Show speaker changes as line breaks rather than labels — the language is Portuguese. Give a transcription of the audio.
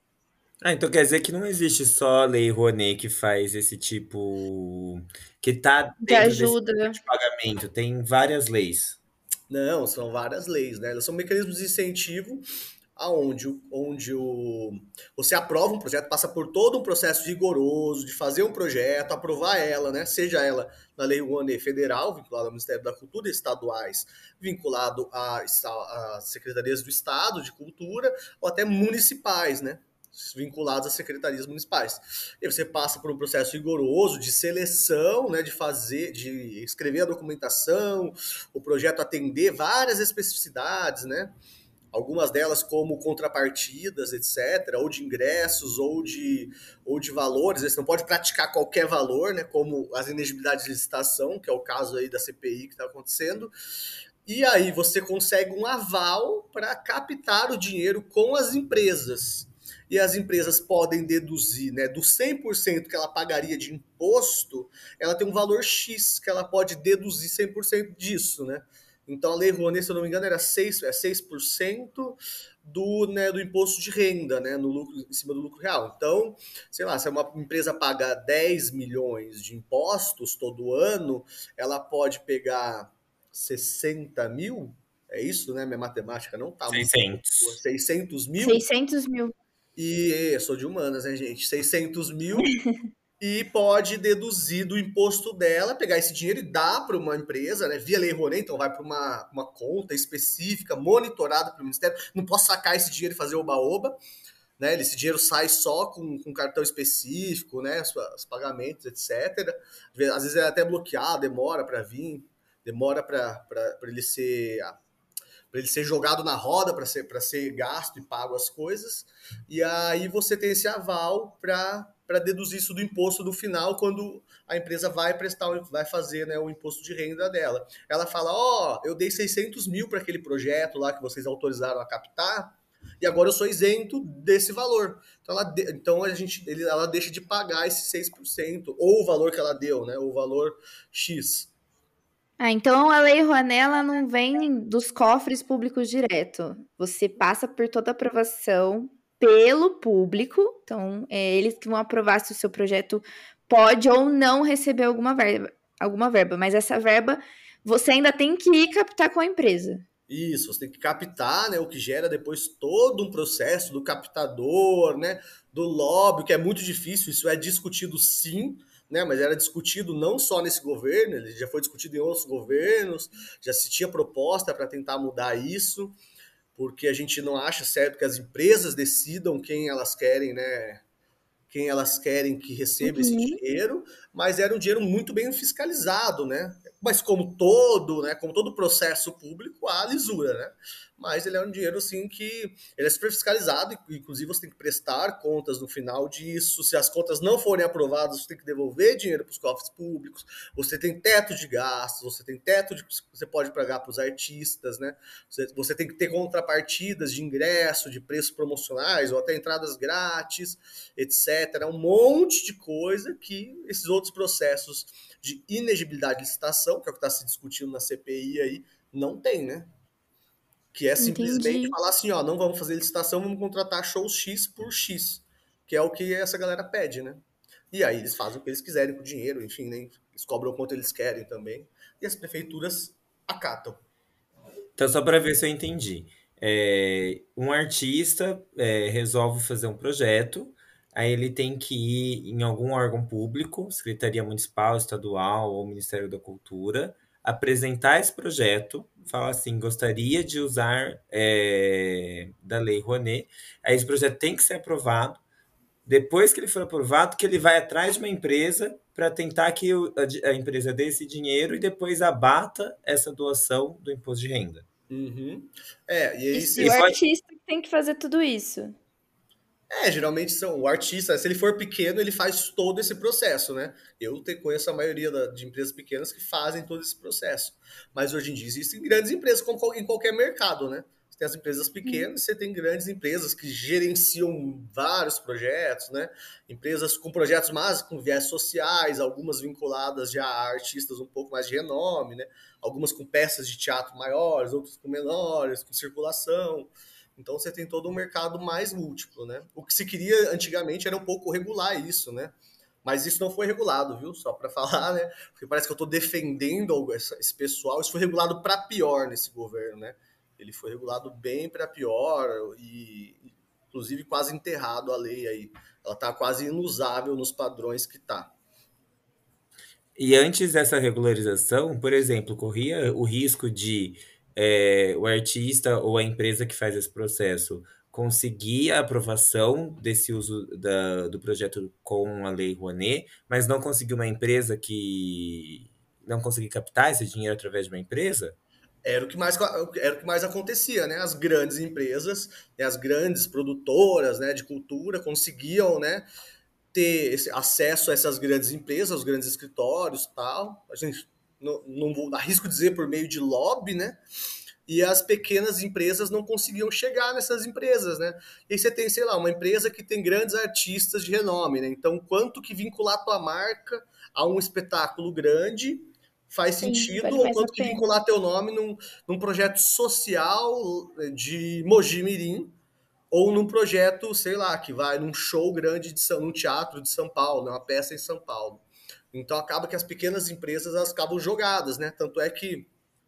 Ah, então quer dizer que não existe só a Lei Rouanet que faz esse tipo. que tá
De
dentro desse
ajuda.
tipo de pagamento. Tem várias leis.
Não, são várias leis, né? Elas são mecanismos de incentivo aonde o- onde o, você aprova um projeto, passa por todo um processo rigoroso de fazer um projeto, aprovar ela, né? Seja ela na Lei Rouanet federal, vinculada ao Ministério da Cultura, estaduais, vinculado a secretarias do Estado de Cultura, ou até municipais, né? Vinculados às secretarias municipais. E você passa por um processo rigoroso de seleção, né? De fazer, de escrever a documentação, o projeto atender várias especificidades, né? Algumas delas como contrapartidas, etc., ou de ingressos, ou de, ou de valores. Você não pode praticar qualquer valor, né? Como as inegibilidades de licitação, que é o caso aí da CPI que está acontecendo. E aí você consegue um aval para captar o dinheiro com as empresas. E as empresas podem deduzir, né, do 100% que ela pagaria de imposto, ela tem um valor X que ela pode deduzir 100% disso, né? Então a Lei Rouanet, se eu não me engano, era 6%, é 6% do, né, do imposto de renda, né, no lucro, em cima do lucro real. Então, sei lá, se uma empresa paga 10 milhões de impostos todo ano, ela pode pegar 60 mil, é isso, né? Minha matemática não tá muito
600.
boa. 600 mil.
600 mil.
E eu sou de humanas, né, gente? 600 mil e pode deduzir do imposto dela, pegar esse dinheiro e dar para uma empresa, né, via Lei Rouanet, então vai para uma, uma conta específica, monitorada pelo Ministério, não posso sacar esse dinheiro e fazer oba-oba, né, esse dinheiro sai só com, com cartão específico, né, os, os pagamentos, etc. Às vezes é até bloqueado, demora para vir, demora para ele ser para ele ser jogado na roda, para ser, ser gasto e pago as coisas, e aí você tem esse aval para para deduzir isso do imposto do final quando a empresa vai prestar, vai fazer né, o imposto de renda dela. Ela fala: Ó, oh, eu dei 600 mil para aquele projeto lá que vocês autorizaram a captar, e agora eu sou isento desse valor. Então, ela, então a gente, ele, ela deixa de pagar esse 6%, ou o valor que ela deu, né, o valor X.
Ah, então a lei Rouanet não vem dos cofres públicos direto. Você passa por toda a aprovação pelo público. Então, é eles que vão aprovar se o seu projeto pode ou não receber alguma verba, alguma verba. Mas essa verba você ainda tem que ir captar com a empresa.
Isso, você tem que captar, né? O que gera depois todo um processo do captador, né? Do lobby, que é muito difícil. Isso é discutido sim, né? Mas era discutido não só nesse governo, ele já foi discutido em outros governos, já se tinha proposta para tentar mudar isso porque a gente não acha certo que as empresas decidam quem elas querem, né? Quem elas querem que receba uhum. esse dinheiro, mas era um dinheiro muito bem fiscalizado, né? Mas como todo, né? Como todo processo público, há lisura, né? mas ele é um dinheiro assim que ele é super fiscalizado, inclusive você tem que prestar contas no final disso. Se as contas não forem aprovadas, você tem que devolver dinheiro para os cofres públicos. Você tem teto de gastos, você tem teto de você pode pagar para os artistas, né? Você, você tem que ter contrapartidas de ingresso, de preços promocionais ou até entradas grátis, etc. Um monte de coisa que esses outros processos de inegibilidade de licitação, que é o que está se discutindo na CPI aí, não tem, né? Que é simplesmente Entendi. falar assim, ó, não vamos fazer licitação, vamos contratar shows X por X, que é o que essa galera pede, né? E aí eles fazem o que eles quiserem com o dinheiro, enfim, né? eles cobram o quanto eles querem também, e as prefeituras acatam.
Então, só para ver se eu entendi. É, um artista é, resolve fazer um projeto, aí ele tem que ir em algum órgão público, Secretaria Municipal, Estadual ou Ministério da Cultura, apresentar esse projeto, falar assim, gostaria de usar é, da Lei Rouanet, aí esse projeto tem que ser aprovado, depois que ele for aprovado, que ele vai atrás de uma empresa para tentar que a, a, empresa dê esse dinheiro e depois abata essa doação do imposto de renda.
Uhum. É, e, aí,
e, e o artista tem que fazer tudo isso.
É, geralmente são o artista, se ele for pequeno, ele faz todo esse processo, né? Eu conheço a maioria da, de empresas pequenas que fazem todo esse processo. Mas hoje em dia existem grandes empresas, como em qualquer mercado, né? Você tem as empresas pequenas, você tem grandes empresas que gerenciam vários projetos, né? Empresas com projetos mais com viés sociais, algumas vinculadas já a artistas um pouco mais de renome, né? Algumas com peças de teatro maiores, outras com menores, com circulação. Então você tem todo um mercado mais múltiplo, né? O que se queria antigamente era um pouco regular isso, né? Mas isso não foi regulado, viu? Só para falar, né? Porque parece que eu estou defendendo esse pessoal. Isso foi regulado para pior nesse governo, né? Ele foi regulado bem para pior e, inclusive, quase enterrado a lei aí. Ela está quase inusável nos padrões que está.
E antes dessa regularização, por exemplo, corria o risco de é, o artista ou a empresa que faz esse processo conseguir a aprovação desse uso da, do projeto com a Lei Rouanet, mas não conseguir uma empresa que não conseguir captar esse dinheiro através de uma empresa?
Era o que mais, era o que mais acontecia, né? As grandes empresas, né? as grandes produtoras né? de cultura conseguiam né? ter esse acesso a essas grandes empresas, aos grandes escritórios tal. A gente não, não arrisco dizer por meio de lobby, né? E as pequenas empresas não conseguiam chegar nessas empresas, né? E aí você tem, sei lá, uma empresa que tem grandes artistas de renome, né? Então, quanto que vincular tua marca a um espetáculo grande faz Sim, sentido, ou quanto que vincular teu nome num, num projeto social de Mogi Mirim, ou num projeto, sei lá, que vai num show grande de São, num teatro de São Paulo, né? uma peça em São Paulo. Então acaba que as pequenas empresas elas acabam jogadas, né? Tanto é que